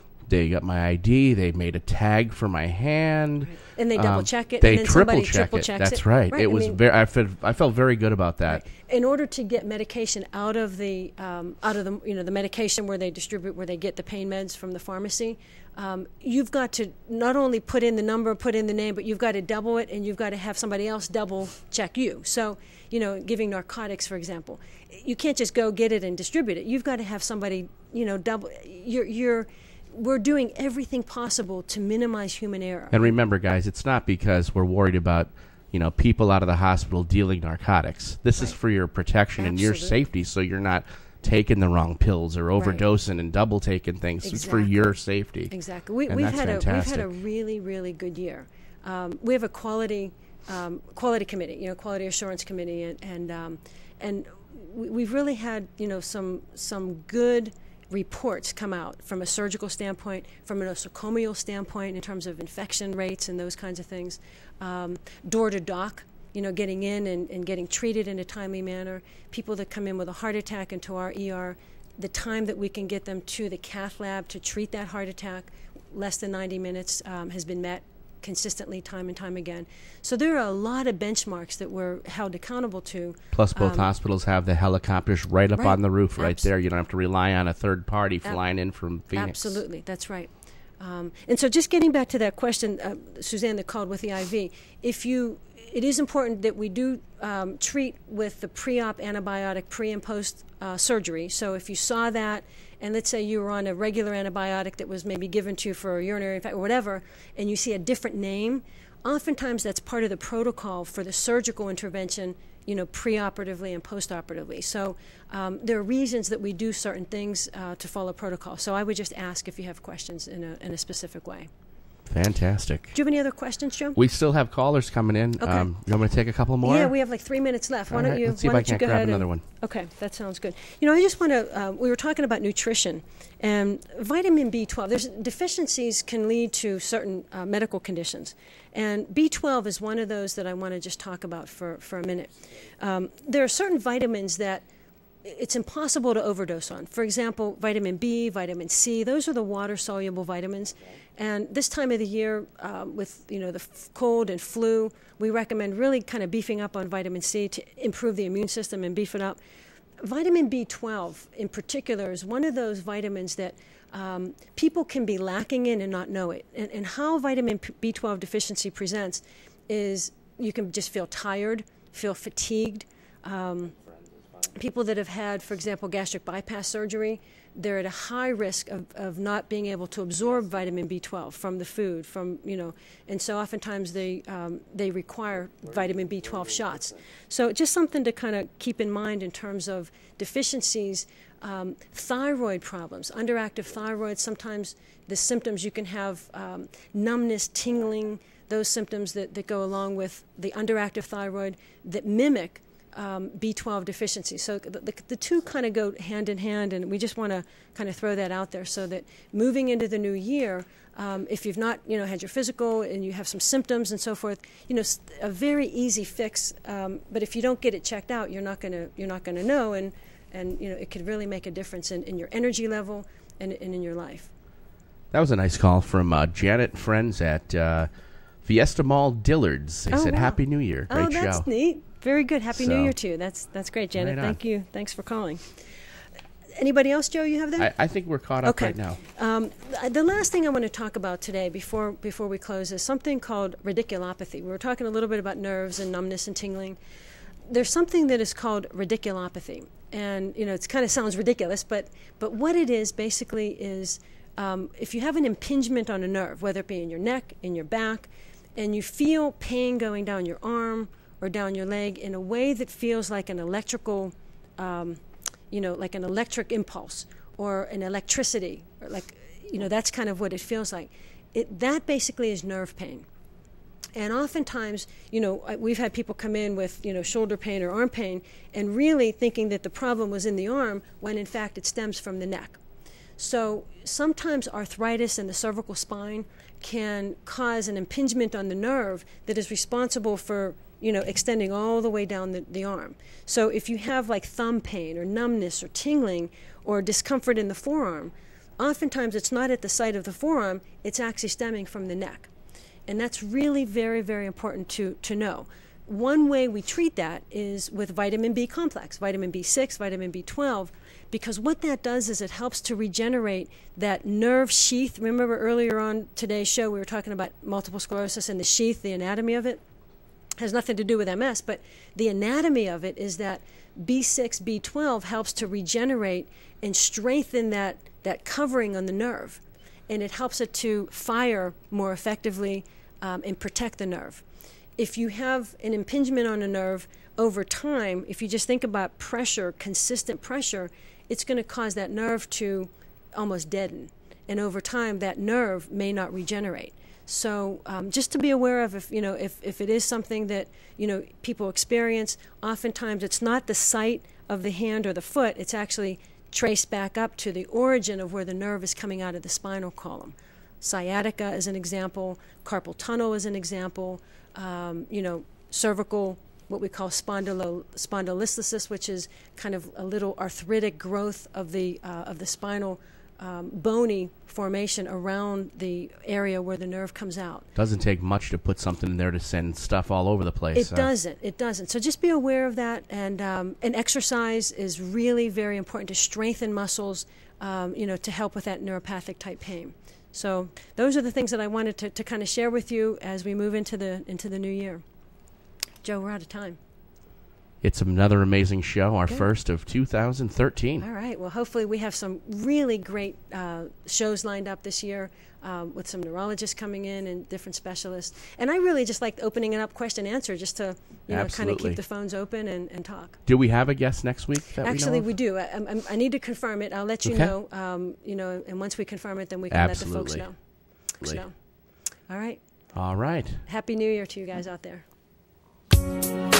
They got my ID. They made a tag for my hand. And they Um, double check it, They and then triple check triple it. That's it. right. Right, It I was mean- very. I felt I felt very good about that. in order to get medication out of the um, out of the you know the medication where they distribute where they get the pain meds from the pharmacy, um, you've got to not only put in the number, put in the name, but you've got to double it, and you've got to have somebody else double check you. So you know, giving narcotics, for example, you can't just go get it and distribute it. You've got to have somebody you know double. You're you're we're doing everything possible to minimize human error. And remember, guys, it's not because we're worried about you know people out of the hospital dealing narcotics. This is for your protection and your safety, so you're not taking the wrong pills or overdosing and double taking things. It's for your safety. Exactly. We, that's had a we've had a really really good year. Um, we have a quality um, quality committee, you know, quality assurance committee, and and um, and we've really had you know some some good reports come out from a surgical standpoint, from a nosocomial standpoint in terms of infection rates and those kinds of things, um, door to doc you know, getting in and, and getting treated in a timely manner. People that come in with a heart attack into our ER, the time that we can get them to the cath lab to treat that heart attack, less than 90 minutes, um, has been met consistently time and time again. So there are a lot of benchmarks that we're held accountable to. Plus, both hospitals have the helicopters right up Um, Right. on the roof, right there. You don't have to rely on a third party flying in from Phoenix. Absolutely, that's right. Um, and so, just getting back to that question, uh, Suzanne, that called with the IV, if you, it is important that we do um, treat with the pre-op antibiotic pre and post uh, surgery. So, if you saw that, and let's say you were on a regular antibiotic that was maybe given to you for a urinary infection or whatever, and you see a different name, oftentimes that's part of the protocol for the surgical intervention you know, preoperatively and postoperatively. So um, there are reasons that we do certain things uh, to follow protocol. So I would just ask if you have questions in a, in a specific way. Fantastic. Do you have any other questions, Joe? We still have callers coming in. Okay. Um, you want me to take a couple more? Yeah, we have like three minutes left. Why All don't right, you? let's see why if I can't go grab ahead and- another one. Okay, that sounds good. You know, I just want to. Uh, we were talking about nutrition and vitamin B12. There's deficiencies can lead to certain uh, medical conditions, and B12 is one of those that I want to just talk about for for a minute. Um, there are certain vitamins that it's impossible to overdose on. For example, vitamin B, vitamin C, those are the water soluble vitamins. And this time of the year, um, with you know the cold and flu, we recommend really kind of beefing up on vitamin C to improve the immune system and beef it up. Vitamin B12, in particular, is one of those vitamins that um, people can be lacking in and not know it. And, and how vitamin B12 deficiency presents is you can just feel tired, feel fatigued. Um, people that have had, for example, gastric bypass surgery, they're at a high risk of, of not being able to absorb vitamin B12 from the food, from you know, and so oftentimes they um, they require vitamin B12 shots. So just something to kind of keep in mind in terms of deficiencies, um, thyroid problems, underactive thyroid. Sometimes the symptoms you can have um, numbness, tingling, those symptoms that, that go along with the underactive thyroid that mimic um, B12 deficiency. So the, the, the two kind of go hand in hand, and we just want to kind of throw that out there so that moving into the new year, um, if you've not you know had your physical and you have some symptoms and so forth, you know a very easy fix. Um, but if you don't get it checked out, you're not gonna you're not gonna know, and and you know it could really make a difference in, in your energy level and, and in your life. That was a nice call from uh, Janet and friends at uh, Fiesta Mall Dillards. They Oh, said wow. Happy New Year. Great oh, that's show. neat. Very good. Happy New Year to you. That's that's great, Janet. Right. Thank you. Thanks for calling. Anybody else, Joe? You have there? I, I think we're caught up Okay. right now. Um, the last thing I want to talk about today, before before we close, is something called radiculopathy. We were talking a little bit about nerves and numbness and tingling. There's something that is called radiculopathy, and you know it kind of sounds ridiculous, but but what it is basically is um, if you have an impingement on a nerve, whether it be in your neck, in your back, and you feel pain going down your arm or down your leg in a way that feels like an electrical um, you know, like an electric impulse or an electricity, or like, you know, that's kind of what it feels like. It, that basically is nerve pain. And oftentimes, you know, we've had people come in with, you know, shoulder pain or arm pain and really thinking that the problem was in the arm when in fact it stems from the neck. So sometimes arthritis in the cervical spine can cause an impingement on the nerve that is responsible for you know extending all the way down the, the arm. So if you have like thumb pain or numbness or tingling or discomfort in the forearm oftentimes it's not at the site of the forearm it's actually stemming from the neck. And that's really very very important to, to know. One way we treat that is with vitamin b complex vitamin b6 vitamin b12 because what that does is it helps to regenerate that nerve sheath. Remember earlier on today's show we were talking about multiple sclerosis and the sheath, the anatomy of it has nothing to do with MS, but the anatomy of it is that B6, B12 helps to regenerate and strengthen that, that covering on the nerve. And it helps it to fire more effectively um, and protect the nerve. If you have an impingement on a nerve over time, if you just think about pressure, consistent pressure, it's going to cause that nerve to almost deaden. And over time, that nerve may not regenerate. So um, just to be aware of if you know if, if it is something that you know people experience, oftentimes it's not the site of the hand or the foot. It's actually traced back up to the origin of where the nerve is coming out of the spinal column. Sciatica is an example. Carpal tunnel is an example. Um, you know, cervical what we call spondylo, spondylolisthesis, which is kind of a little arthritic growth of the uh, of the spinal um, bony formation around the area where the nerve comes out. Doesn't take much to put something in there to send stuff all over the place. It doesn't. It doesn't. So just be aware of that, and um, and exercise is really very important to strengthen muscles. Um, you know, to help with that neuropathic type pain. So those are the things that I wanted to, to kind of share with you as we move into the into the new year. Joe, we're out of time. It's another amazing show, our Good. first of 2013. All right. Well, hopefully, we have some really great uh, shows lined up this year um, with some neurologists coming in and different specialists. And I really just like opening it up question and answer just to you know, kind of keep the phones open and, and talk. Do we have a guest next week? Actually, we, we do. I, I, I, need to confirm it. I'll let you okay. know. Um, you know, and once we confirm it, then we can Absolutely. let the folks know. know. All right. All right. Happy New Year to you guys out there.